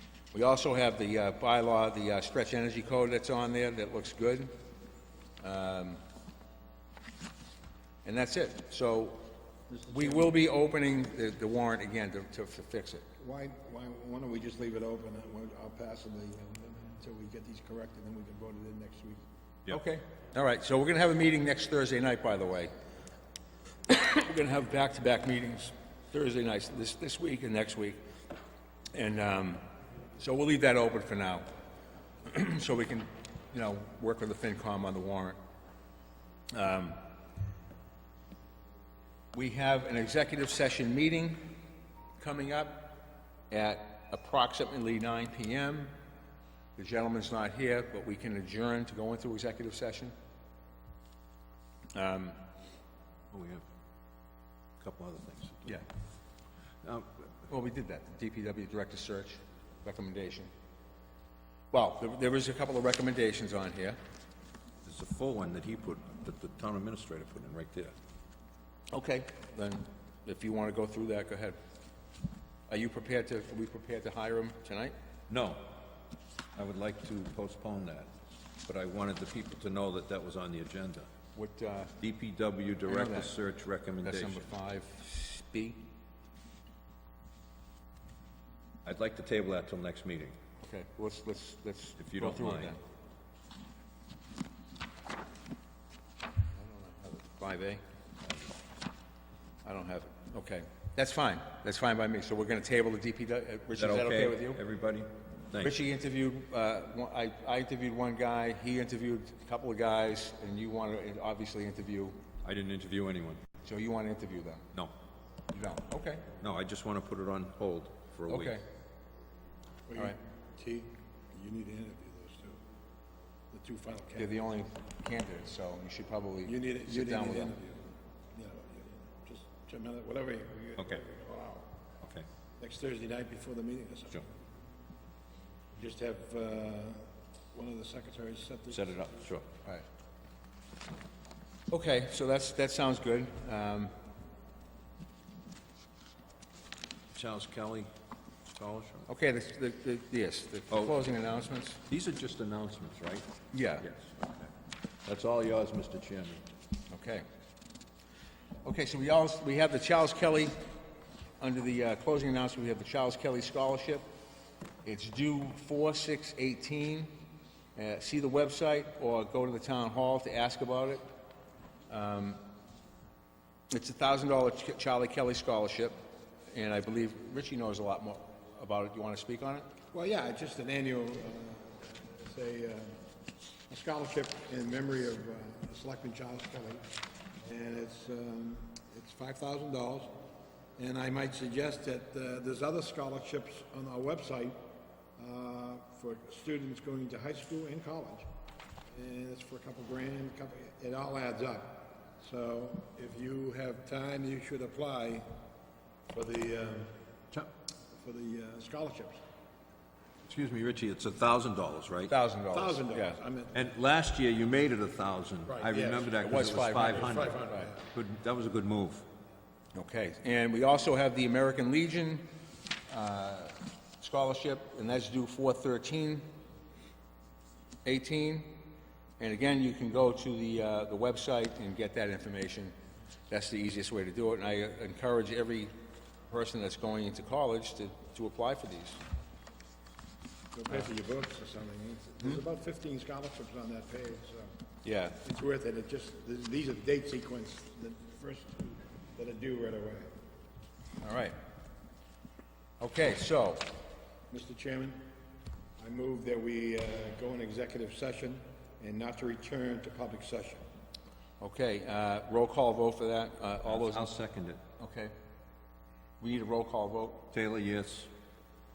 We also have the uh, bylaw, the uh, stretch energy code that's on there that looks good. Um, And that's it. So we will be opening the the warrant again to, to to fix it. Why, why, why don't we just leave it open, and we'll- I'll pass it the- until we get these corrected, then we can vote it in next week. Okay, all right, so we're gonna have a meeting next Thursday night, by the way. We're gonna have back-to-back meetings Thursday nights, this, this week and next week. And, um, so we'll leave that open for now, so we can, you know, work with the FinCom on the warrant. Um, We have an executive session meeting coming up at approximately nine PM. The gentleman's not here, but we can adjourn to go into executive session. Well, Oh, We have a couple other things. Yeah. Uh, Well, we did that, the DPW Director Search recommendation. Well, there- there was a couple of recommendations on here. There's a full one that he put, that the town administrator put in right there. Okay. Then, if you want to go through that, go ahead. Are you prepared to, are we prepared to hire him tonight? No, I would like to postpone that, but I wanted the people to know that that was on the agenda. What, uh, DPW Director that. Search that's number Recommendation. five, B? I'd like to table that till next meeting. Okay, let's, let's, let's If you go don't through it mind. then. Five A? I don't have it, okay. That's fine, that's fine by me, so we're gonna table the DPW, uh, Is Richie, that is that okay okay, with you? everybody? Thanks. Richie interviewed, uh, one- I, I interviewed one guy, he interviewed a couple of guys, and you wanna uh, obviously interview, I didn't interview anyone. so you wanna interview them? No, You don't, okay, no, I just want to put it on hold for a week. okay. All Well, you- right. T, you need to interview those two, the two final They're candidates. the only candidates, so you should probably You need, you sit need down an with them. interview. You know, you- just, a minute, whatever, you- you- Okay. Wow. Okay, Next Thursday night before the meeting or something. sure, Just have, uh, one of the secretaries set this. set it up, sure. Right. Okay, so that's, that sounds good. Um, Charles Kelly Scholarship? Uh, Okay, the, the- the, yes, the Oh. closing announcements? These are just announcements, right? Yeah. okay. That's all yours, Mr. Chairman. Okay. Okay, so we all, we have the Charles Kelly, under the uh, closing announcement, we have the Charles Kelly Scholarship. It's due four, six, eighteen. Uh, see the website or go to the town hall to ask about it. Um, It's a thousand dollar Charlie Kelly Scholarship, and I believe Richie knows a lot more about it. You wanna speak on it? Well, yeah, it's just an annual, uh, it's a, uh, a scholarship in memory of uh, Selectman Charles Kelly, and it's, um, it's five thousand dollars. And I might suggest that uh, there's other scholarships on our website uh, for students going to high school and college. And it's for a couple grand, couple, it all adds up. So if you have time, you should apply for the, uh, for the uh, scholarships. Excuse me, Richie, it's a thousand dollars, right? Thousand dollars. Thousand dollars, I meant, And last year, you made it a thousand. Right, I yes. remember that It because was it 500. was five hundred. Five hundred, Good, that was a good move. Okay, and we also have the American Legion uh, Scholarship, and that's due 4/13/18. And again, you can go to the, uh, the website and get that information. That's the easiest way to do it, and I encourage every person that's going into college to, to apply for these. go pay for your books or something. It's- There's about fifteen scholarships on that page, so Yeah, it's worth it. It just, th- these are the date sequence, the first two that are due right away. all right. Okay, so, Mr. Chairman, I move that we uh, go in executive session and not to return to public session. okay, uh, roll call vote for that, Uh, all those, I'll second it. okay. We need a roll call vote, Taylor, yes.